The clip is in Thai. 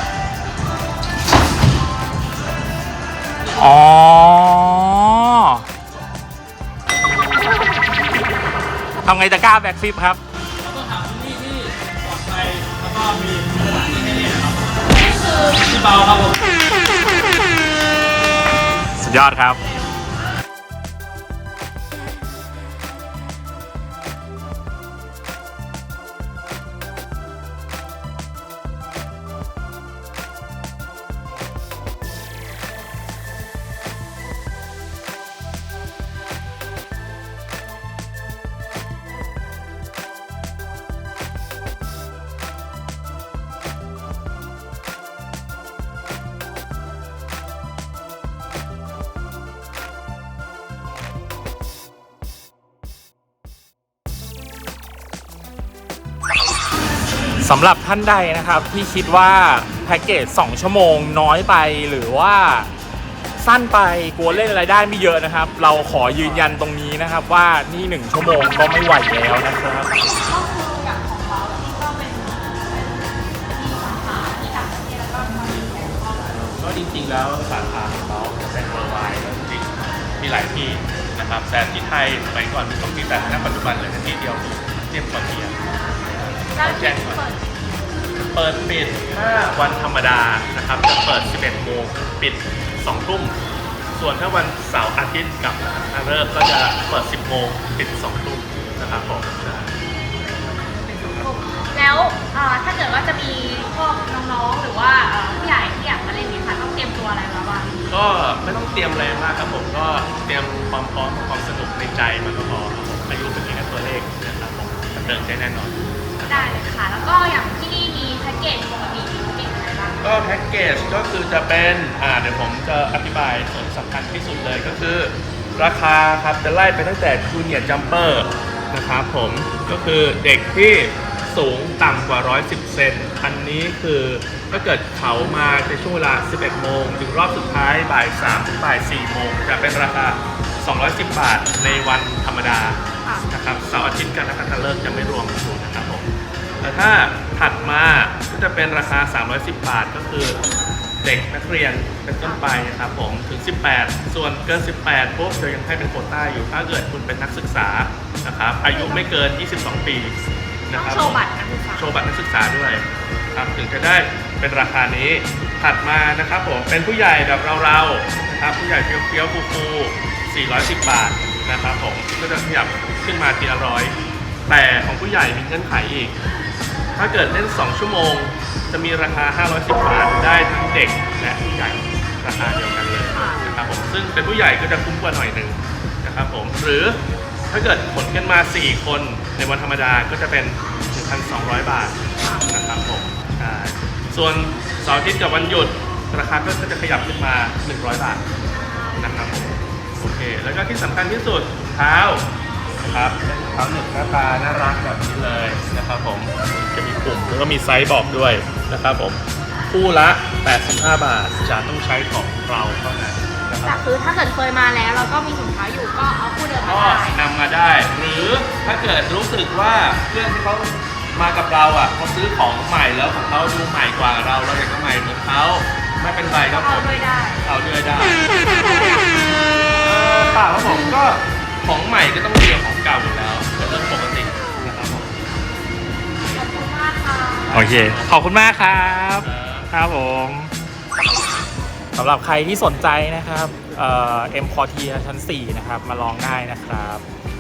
อ๋อ ทำไงจะกล้าแบกฟลิปครับเราต้องหาพื้นที่ที่ปลอดภัยแล้วก็มีสถานที่ให้เล่นนะครับที่เบาครับผม ยอดครับ สำหรับท่านใดนะครับที่คิดว่าแพ็กเกจ 2 ชั่วโมงน้อยไปหรือว่าสั้นไปกลัวเล่นอะไรได้ไม่เยอะนะครับ เราขอยืนยันตรงนี้นะครับว่านี่ 1 ชั่วโมงก็ไม่ไหวแล้วนะครับก็จริงๆแล้วสาขาของเขาเป็นเวิร์ไวด์จริงมีหลายที่นะครับแต่ที่ไทยสมัยก่อนมีสองที่แต่ณปัจจุบันเหลือแค่ที่เดียวเทียมคอนเทีย แล้วที่เปิดเปิดปิดถ้าวันธรรมดานะครับจะเปิด 11 โมงปิด 2 ทุ่ม ส่วนถ้าวันเสาร์อาทิตย์กับอาเลิกษ์ก็จะเปิด 10 โมงปิด 2 ทุ่มนะครับผมนะแล้วเอ่อถ้าเกิดว่าจะมีพวกน้องๆ หรือว่าเอ่อผู้ใหญ่ที่อยากมาเล่นเนี่ยค่ะต้องเตรียมตัวอะไรมาบ้างก็ไม่ต้องเตรียมอะไรมากครับผมก็เตรียมความพร้อมความสนุกในใจมันก็พอครับผมอายุเป็นแค่ตัวเลขนะครับผมดำเนินได้แน่นอน ได้เลยค่ะ แล้วก็อย่างที่นี่มีแพ็กเกจปกติมีแพ็กเกจอะไรบ้างคะก็แพ็กเกจก็คือจะเป็นอ่าเดี๋ยวผมจะอธิบายส่วนสำคัญที่สุดเลยก็คือ ราคาครับจะไล่ไปตั้งแต่คูเนียจัมเปอร์นะครับผมก็คือเด็กที่สูงต่ำกว่า 110 เซน อันนี้คือถ้าเกิดเขามาในช่วงเวลา 11 โมง ถึงรอบสุดท้ายบ่าย 3 ถึงบ่าย 4 โมง จะเป็นราคา 210 บาทในวันธรรมดาค่ะนะครับ เสาร์อาทิตย์กับนักขัตฤกษ์จะไม่รวมอยู่นะครับผม แต่ถ้าถัดมาก็จะเป็นราคา 310 บาทก็คือเด็กนักเรียนเป็นต้นไปนะครับผมถึง 18 ส่วนเกิน 18ปุ๊บจะยังให้เป็นโควต้าอยู่ถ้าเกิดคุณเป็นนักศึกษานะครับอายุไม่เกิน 22 ปีนะต้องครับโชว์บัตรนักศึกษาโชว์บัตรนักศึกษาด้วยครับถึงจะได้เป็นราคานี้ถัดมานะครับผมเป็นผู้ใหญ่แบบเราๆนะครับผู้ใหญ่เฟี้ยวๆฟูๆ410 บาทนะครับผมก็จะขยับขึ้นมาทีละร้อยแต่ของผู้ใหญ่มีเงื่อนไขอีก ถ้าเกิดเล่น 2 ชั่วโมง จะมีราคา 510 บาท ได้ทั้งเด็กและผู้ใหญ่ราคาเดียวกันเลยนะครับผมซึ่งเป็นผู้ใหญ่ก็จะคุ้มกว่าหน่อยหนึ่งนะครับผมหรือถ้าเกิดผลกันมา 4 คนในวันธรรมดาก็จะเป็น 1,200 บาทนะครับผมส่วนเสาร์อาทิตย์กับวันหยุดราคาก็จะขยับขึ้นมา 100 บาทนะครับโอเค แล้วก็ที่สำคัญที่สุดเท้า นะครับเป็นถุงเท้าหนึบหน้าตาน่ารักแบบนี้เลยนะครับผมจะมีปุ่มแล้วก็มีไซส์บอกด้วยนะครับผมคู่ละ 85 บาทจะต้องใช้ของเราเท่านั้นนะคแต่รับคือถ้าเกิดเคยมาแล้วเราก็มีถุงเท้าอยู่ก็เอาคู่เดิมมาก็ได้นำมาได้ หรือถ้าเกิดรู้สึกว่าเพื่อนที่เขามากับเราอะเขาซื้อของใหม่แล้วของเขาดูใหม่กว่าเราเราอยากจะใหม่เหมือนเขาไม่เป็นไรครับผเอาม ด้วยได้ เอาด้วยได้เออเปล่าครับผมก็ของใหม่ก็ต้องดีกว่าของ เก่าอยู่แล้วเป็นเรื่องปกตินะครับผมขอบคุณมากค่ะโอเค ขอบคุณมากครับ ครับผมสำหรับใครที่สนใจนะครับเอ็มพอร์เทียชั้น 4 นะครับ มาลองได้นะครับ